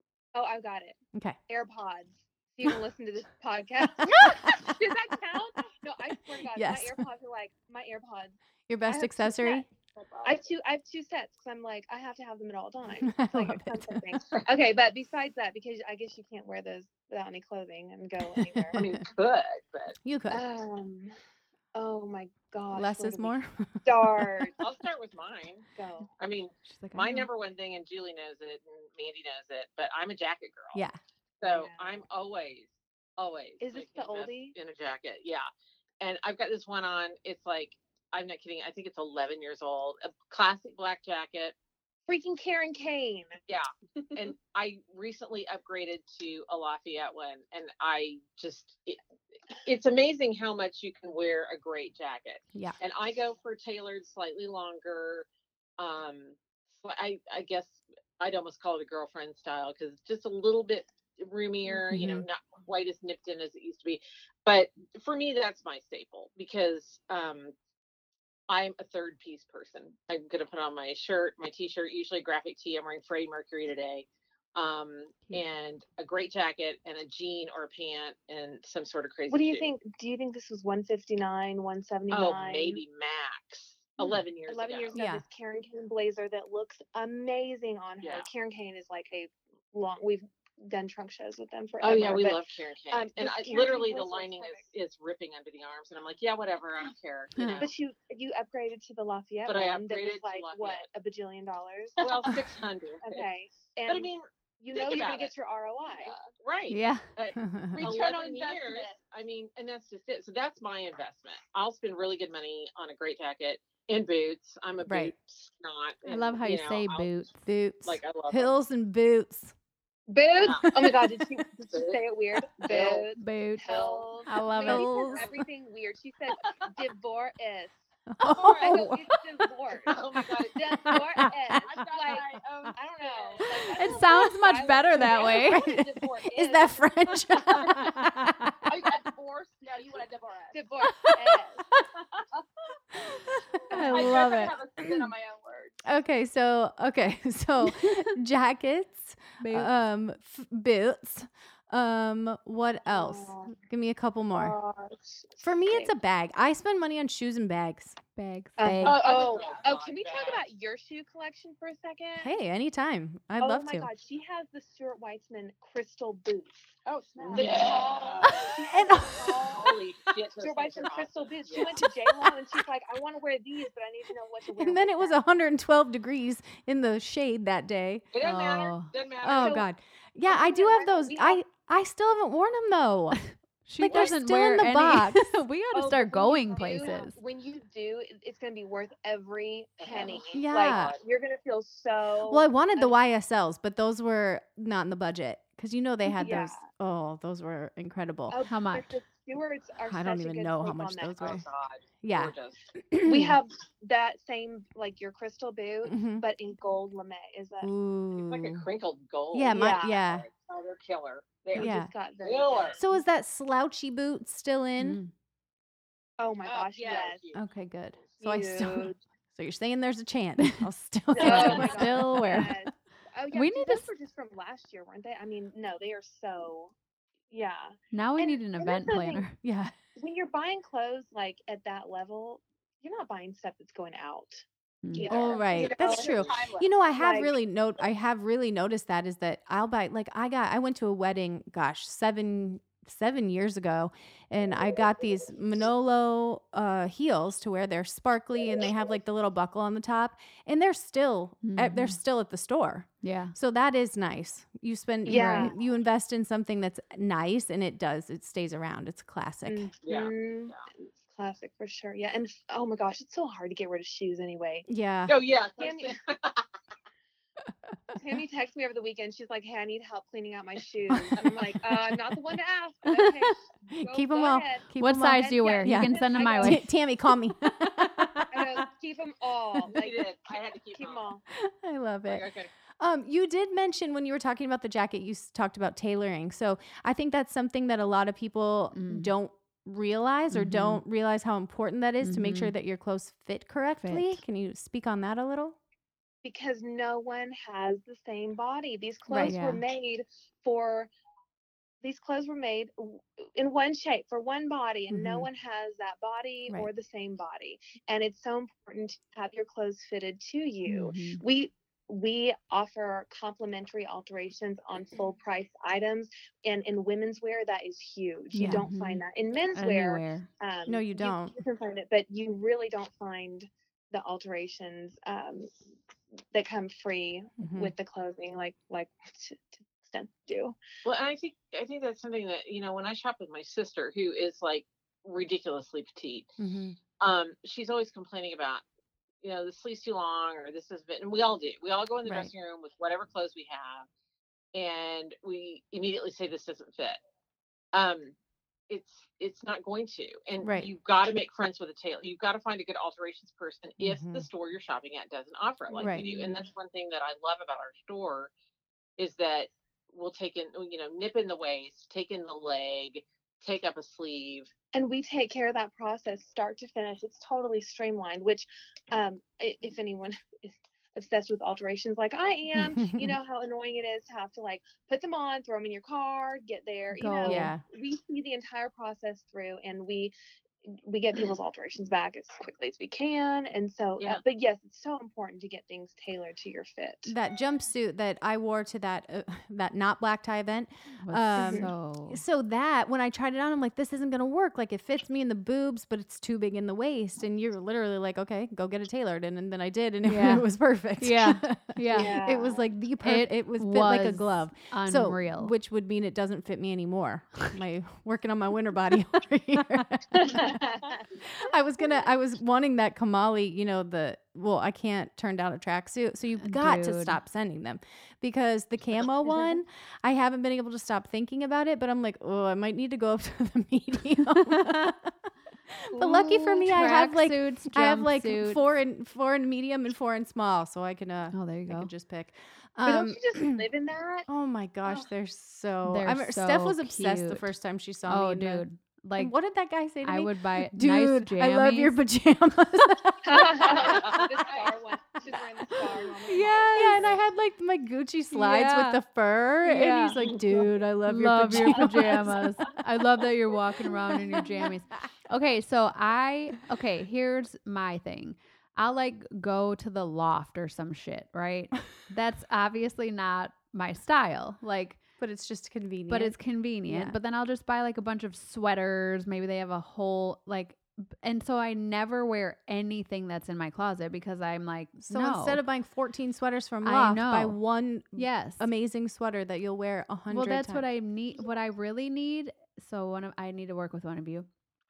oh, I got it. Okay. AirPods. Do you even listen to this podcast? Does that count? No, I swear to God, Yes. my AirPods are like my AirPods. Your have best two accessory? sets. I have two. I have two sets because I'm like I have to have them at all times. I It's like love a it. constant thing. Okay, but besides that, because I guess you can't wear those without any clothing and go anywhere. I mean, good, but You could. um, Oh my gosh. Less where is do we more. Start. I'll start with mine. Go. I mean, She's like, I my Mm-hmm. know. number one thing, and Julie knows it, and Mandy knows it, but I'm a jacket girl. Yeah. So Yeah. I'm always, always. Is this waking the up oldie? In a jacket, yeah. And I've got this one on. It's like I'm not kidding. I think it's 11 years old. A classic black jacket. Freaking Karen Kane. Yeah. and I recently upgraded to a Lafayette one, and I just it, it's amazing how much you can wear a great jacket. Yeah. And I go for tailored, slightly longer. Um, sli- I I guess I'd almost call it a girlfriend style because it's just a little bit roomier. You Mm-hmm. know, not quite as nipped in as it used to be. But for me, that's my staple because um, I'm a third piece person. I'm gonna put on my shirt, my t-shirt, usually a graphic tee. I'm wearing Freddie Mercury today, um, Cute. and a great jacket and a jean or a pant and some sort of crazy. What do you suit. think? Do you think this was 159, 179? Oh, maybe max. Eleven years. 11 ago. Hmm, years ago, Yeah. this Karen Kane blazer that looks amazing on her. Yeah. Karen Kane is like a long, we've done trunk shows with them forever. Oh yeah, we but love Karen Kane. um, and this I, Karen Kane literally, the bracelet's lining perfect. is is ripping under the arms, and I'm like, yeah, whatever, I don't care. You know? But you you upgraded to the Lafayette But I one that upgraded was like to what Lafayette. a bajillion dollars. well, six hundred. okay, and But I mean, you think know you're gonna about get your ROI. uh, right. Yeah. Return on 11 years, investment. I mean, and that's just it. So that's my investment. I'll spend really good money on a great jacket and boots. I'm a Right. boot snot. I and, love how you, know, say I'll- boots. boots. Like I love 'em. Hills and boots. Boots. Yeah. Oh my god, did you, did you Boots. say it weird? Boots. Boots. Boots. Pills. I love Mandy says Pills. Everything weird. She said divorce. Oh, I go, it's divorce. Oh my god. Divorce. I've got Like, my own. I don't know. Like, I It don't sounds much I better like that way. divorce Is that French? Oh, you got divorced? No, you want a divorce. divorce? I I'd love rather it. have a spin on my own words. Okay, so okay, so jackets, Boots. um, f- boots. Um, what else? Oh. Give me a couple more. Gosh. For me, it's a bag. I spend money on shoes and bags. Bags. Uh, Bags. oh, Oh, oh, oh, my can we talk gosh. about your shoe collection for a second? Hey, anytime. I'd oh love my to. god, she has the Stuart Weitzman crystal boots. Oh, snap. The Yeah. tall- she has And- the tall Holy shit. those Stuart things are Weitzman crystal awesome. boots. She Yeah. went to J Lo and she's like, I want to wear these, but I need to know what to wear. And then with it was them." 112 degrees in the shade that day. It doesn't matter. Oh. Doesn't matter. Oh So, god. Yeah, this I is do a have record those. we have. I I still haven't worn them though. She Like, they're doesn't still wear in the any- box. we got Oh, to but start when going you do- places. When you do, it- it's going to be worth every penny. Yeah. Like, you're going to feel so. Well, I wanted the Um, YSLs, but those were not in the budget because you know they had Yeah. those. Oh, those were incredible. Oh, How but much? The stewards are I don't such a even good know how take much on that. those Oh were. god. yeah. Gorgeous. We have that same, like your crystal boot, Mhm. but in gold lame. Is that? It's like a Ooh. crinkled gold. Mm. Yeah, my, yeah. Yeah. Oh, they're killer. They are We Yeah. just got the. Killer. So is that slouchy boot still in? Mm. Oh my Oh, gosh! yeah, yes. huge. Okay, good. So I still. Huge. So you're saying there's a chance. I'll still. Oh get them. my God, Still wear. yes. Oh yeah. We We need need to those s- were just from last year, weren't they? I mean, no, they are so. Yeah. Now we And- need an and event that's the thing. planner. yeah. When you're buying clothes like at that level, you're not buying stuff that's going out. Mm. either, Oh, you right. know? That's It's true. timeless. You know, I have Like- really note I have really noticed that is that I'll buy like I got I went to a wedding, gosh, seven seven years ago, and I got these Manolo uh heels to wear. They're sparkly and they have like the little buckle on the top. And they're still at, Mm. they're Mhm. still at the store. Yeah. So that is nice. You spend you're Yeah. right, you invest in something that's nice and it does, it stays around. It's classic. Yeah, Mhm. It's Classic for sure. Yeah. And f- oh my gosh, it's so hard to get rid of shoes anyway. Yeah. Oh yeah. Tammy- Tammy texted me over the weekend. She's like, Hey, I need help cleaning out my shoes. And I'm like, uh, I'm not the one to ask. but Okay, go- Keep them go well. ahead." Keep what 'em well. size do you Yeah, wear? yeah. You can send them I my know. T- way. Tammy, call me. I go, uh, keep them all. I Like, did. I had to keep, keep them them all. I love it. Like, okay. Um, you did mention when you were talking about the jacket, you s- talked about tailoring. So I think that's something that a lot of people Mm. don't realize or Mhm. don't realize how important that is to make sure Mhm. that your clothes fit correctly. Can you speak on that a little? because no one has the same body. These Right. clothes were Yeah. made for these clothes were made w- in one shape for one body and no Mhm. one has that body Right. or Mm-hmm. the same body. And it's so important to have your clothes fitted to you. Mhm. We we offer complimentary alterations on full price items. And in women's wear, that is huge. You Yeah. Mm-hmm. don't find that. In men's wear, Mm-hmm. Anywhere. um, No, you don't. You, can find it, but you really don't find the alterations um, that come free Mhm. with the clothing, like like t- t- stunts do. Well, and I think I think that's something that you know when I shop with my sister, who is like ridiculously petite, Mm-hmm. Mhm. um, she's always complaining about you know the sleeve's too long or this isn't. fit. And we all do. We all go in the Right. dressing room with whatever clothes we have, and we immediately say this doesn't fit. Um, it's it's not going to. And Right. you've got to make friends with a tailor. You've got to find a good alterations person if the Mhm. store you're shopping at doesn't offer it like Right. we do. And that's one thing that I love about our store is that we'll take in you know nip in the waist, take in the leg, take up a sleeve. And we take care of that process, start to finish. It's totally streamlined. Which, um, i- if anyone is obsessed with alterations like I am, you know how annoying it is to have to like put them on, throw them in your car, get there. You know, Go. yeah. we see the entire process through, and we we get people's alterations back as quickly as we can. And so, uh, Yeah. but yes, it's so important to get things tailored to your fit. That jumpsuit that I wore to that uh, that not black tie event. Was Um, so- So that when I tried it on, I'm like, this isn't gonna work. Like it fits me in the boobs, but it's too big in the waist. And you're literally like, okay, go get it tailored. And, and then I did, and it, Yeah. was perfect. Yeah. yeah. it was like the perfect. It, was fit like a glove. So, Unreal. which would mean it doesn't fit me anymore. My working on my winter body over here. I was gonna. I was wanting that Kamali. You know the. Well, I can't turn down a tracksuit, so you've got to Dude. stop sending them because the camo one, I haven't been able to stop thinking about it. But I'm like, oh, I might need to go up to the medium. but lucky for Ooh, me, I have like tracksuits, I have like jumpsuits. four in four in medium and four in small, so I can uh Oh, there you I go. can just pick. Um, But Um, don't you just live in that? Oh my gosh, Oh, they're so. they're I remember Steph was so obsessed the cute. first time she saw me. Oh, in the- dude. Like, what did that guy say to I me? would buy dude, nice jammies. I love your pajamas. the star one. She's wearing the star one. yeah, and I had like my Gucci slides Yeah. with the fur, Yeah. and he's like, "Dude, I love, Love your your pajamas." pajamas. I love that you're walking around in your jammies. Okay, so I okay, here's my thing. I'll like go to the loft or some shit, right? That's obviously not my style. Like but it's just convenient. but it's convenient. Yeah. But then I'll just buy like a bunch of sweaters. Maybe they have a whole like b- and so I never wear anything that's in my closet because I'm like so no. instead of buying 14 sweaters from I Loft, buy know. one yes. amazing sweater that you'll wear a hundred. Well, that's times. what I need. What I really need. So one of I need to work with one of you.